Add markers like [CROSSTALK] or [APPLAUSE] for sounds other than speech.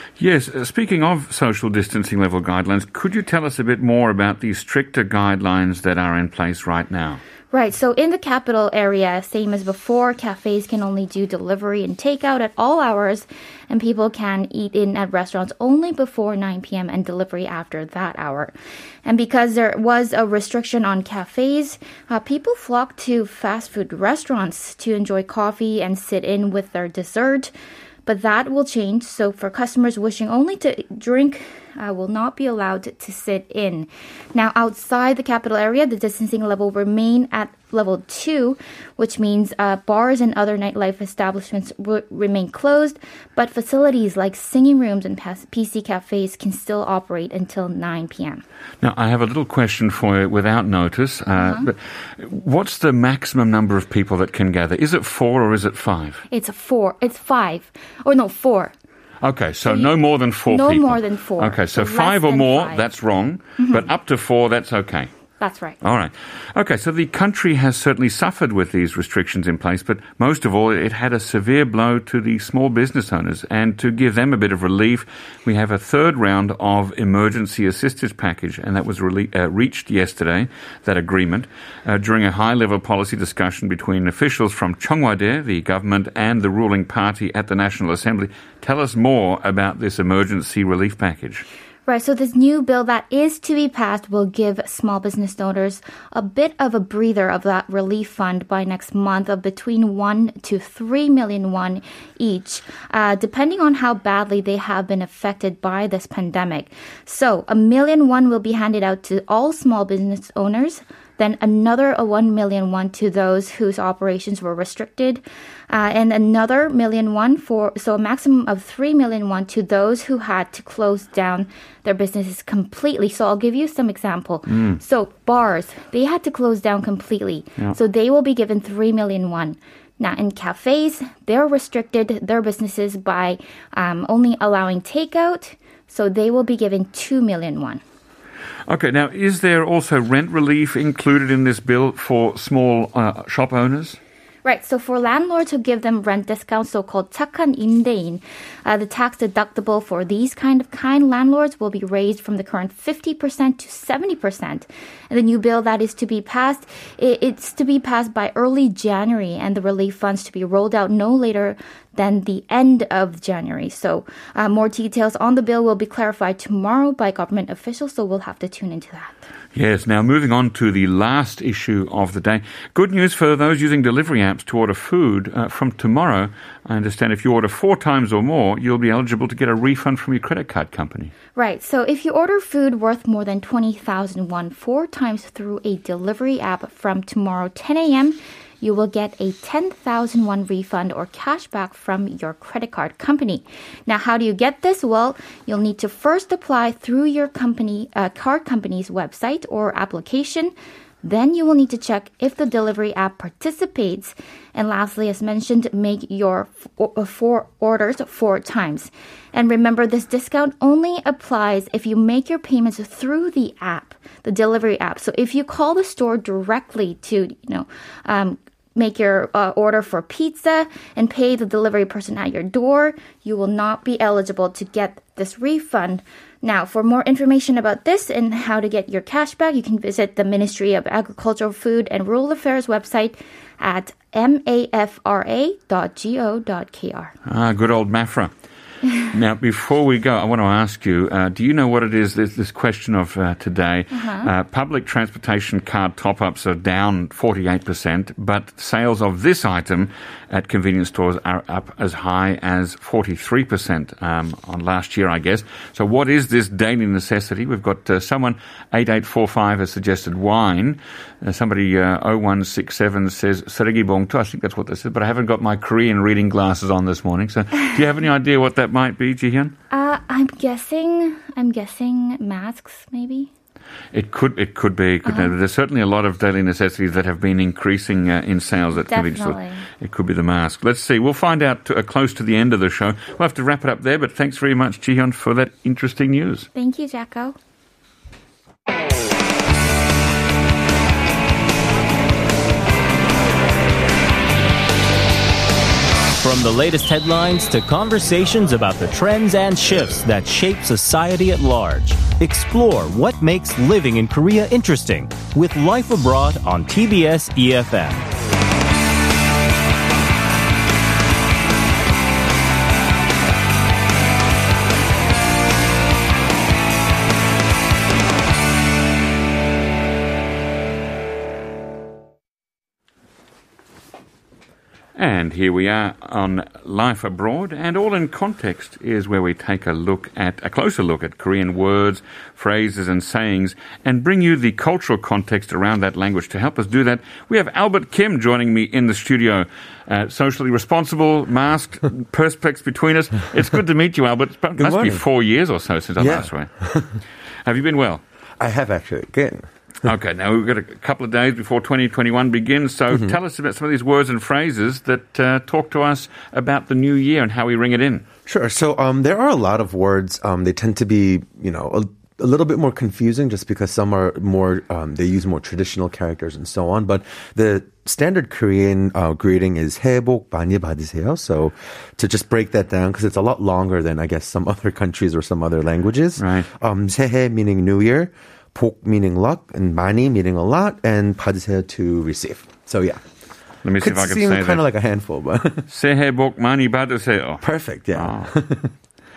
Yes, uh, speaking of social distancing level guidelines, could you tell us a bit more about the stricter guidelines that are in place right now? Right. So in the capital area, same as before, cafes can only do delivery and takeout at all hours, and people can eat in at restaurants only before 9 p.m. and delivery after that hour. And because there was a restriction on cafes, uh, people flocked to fast food restaurants to enjoy coffee and sit in with their dessert. But that will change. So for customers wishing only to drink uh, will not be allowed to sit in. Now, outside the capital area, the distancing level remain at level two, which means uh, bars and other nightlife establishments will remain closed, but facilities like singing rooms and PC cafes can still operate until 9 p.m. Now, I have a little question for you without notice. Uh, but what's the maximum number of people that can gather? Is it four or is it five? It's four. It's five. Or no, four. Okay, so no more than four No people. more than four. Okay, so, So five or more, five. Mm-hmm. that's wrong, but up to four, that's okay. That's right. All right. Okay, so the country has certainly suffered with these restrictions in place, but most of all, it had a severe blow to the small business owners. And to give them a bit of relief, we have a third round of emergency assistance package, and that was rele- uh, reached yesterday, that agreement, uh, during a high level policy discussion between officials from Cheong Wa Dae, the government, and the ruling party at the National Assembly. Tell us more about this emergency relief package. Right, so this new bill that is to be passed will give small business owners a bit of a breather of that relief fund by next month of between 1 to 3 million won each, uh, depending on how badly they have been affected by this pandemic. So, a million won will be handed out to all small business owners then another a 1 million won to those whose operations were restricted, uh, and another million won for, so a maximum of 3 million won to those who had to close down their businesses completely. So I'll give you some example. So bars, they had to close down completely. So they will be given 3 million won. Now, in cafes, they're restricted their businesses by um, only allowing takeout, so they will be given 2 million won. Okay, now is there also rent relief included in this bill for small uh, shop owners? Right, so for landlords who give them rent discounts, so called 착한 임대인, uh, the tax deductible for these kind of kind landlords will be raised from the current 50% to 70%. And the new bill that is to be passed, it's to be passed by early January, and the relief funds to be rolled out no later than the end of January. So uh, more details on the bill will be clarified tomorrow by government officials. So we'll have to tune into that. Yes, now moving on to the last issue of the day. Good news for those using delivery apps to order food. Uh, from tomorrow, I understand if you order four times or more, you'll be eligible to get a refund from your credit card company. Right, so if you order food worth more than 20,000 won four times through a delivery app from tomorrow 10 a.m., you will get a 10,000 won refund or cashback from your credit card company. Now, how do you get this? Well, you'll need to first apply through your company, uh, card company's website or application. Then you will need to check if the delivery app participates. And lastly, as mentioned, make your uh, four orders four times. And remember, this discount only applies if you make your payments through the app, the delivery app. So if you call the store directly to, you know, um, make your uh, order for pizza and pay the delivery person at your door, you will not be eligible to get this refund. Now, for more information about this and how to get your cash back, you can visit the Ministry of Agricultural, Food and Rural Affairs website at mafra.go.kr. Ah, good old Mafra. [LAUGHS] now, before we go, I want to ask you uh, do you know what it is, this, this question of uh, today? Uh-huh. Uh, public transportation card top ups are down 48%, but sales of this item at convenience stores are up as high as 43% um, on last year, I guess. So, what is this daily necessity? We've got uh, someone, 8845, has suggested wine. Uh, somebody, uh, 0167, says Seregi Bongtu. I think that's what this is, but I haven't got my Korean reading glasses on this morning. So, do you have any idea what that might be, Jihyun? Uh, I'm guessing. I'm guessing masks, maybe. It could. It could be. Could uh-huh. There's certainly a lot of daily necessities that have been increasing uh, in sales at convenience stores. It could be the mask. Let's see. We'll find out to, uh, close to the end of the show. We'll have to wrap it up there. But thanks very much, Jihyun, for that interesting news. Thank you, Jacko. From the latest headlines to conversations about the trends and shifts that shape society at large, explore what makes living in Korea interesting with Life Abroad on TBS EFM. And here we are on Life Abroad, and All in Context is where we take a look at a closer look at Korean words, phrases, and sayings, and bring you the cultural context around that language. To help us do that, we have Albert Kim joining me in the studio. Uh, socially responsible, masked, [LAUGHS] perspex between us. It's good to meet you, Albert. It must be four years or so since I yeah. last went. have you been well? I have actually. Good. [LAUGHS] okay, now we've got a couple of days before 2021 begins, so mm-hmm. tell us about some of these words and phrases that uh, talk to us about the new year and how we ring it in. Sure. So um, there are a lot of words. Um, they tend to be, you know, a- a little bit more confusing just because some are more um, they use more traditional characters and so on but the standard korean uh, greeting is 회복 많이 받으세요 so to just break that down because it's a lot longer than i guess some [LAUGHS] other countries or some other languages right um, 새해 meaning new year 복 meaning luck and money meaning a lot and 받으세요 to receive. So yeah. Let me see Could if I can seem say kind that. of like a handful, but 새해 복 많이 받으세요. Perfect. Yeah. Oh.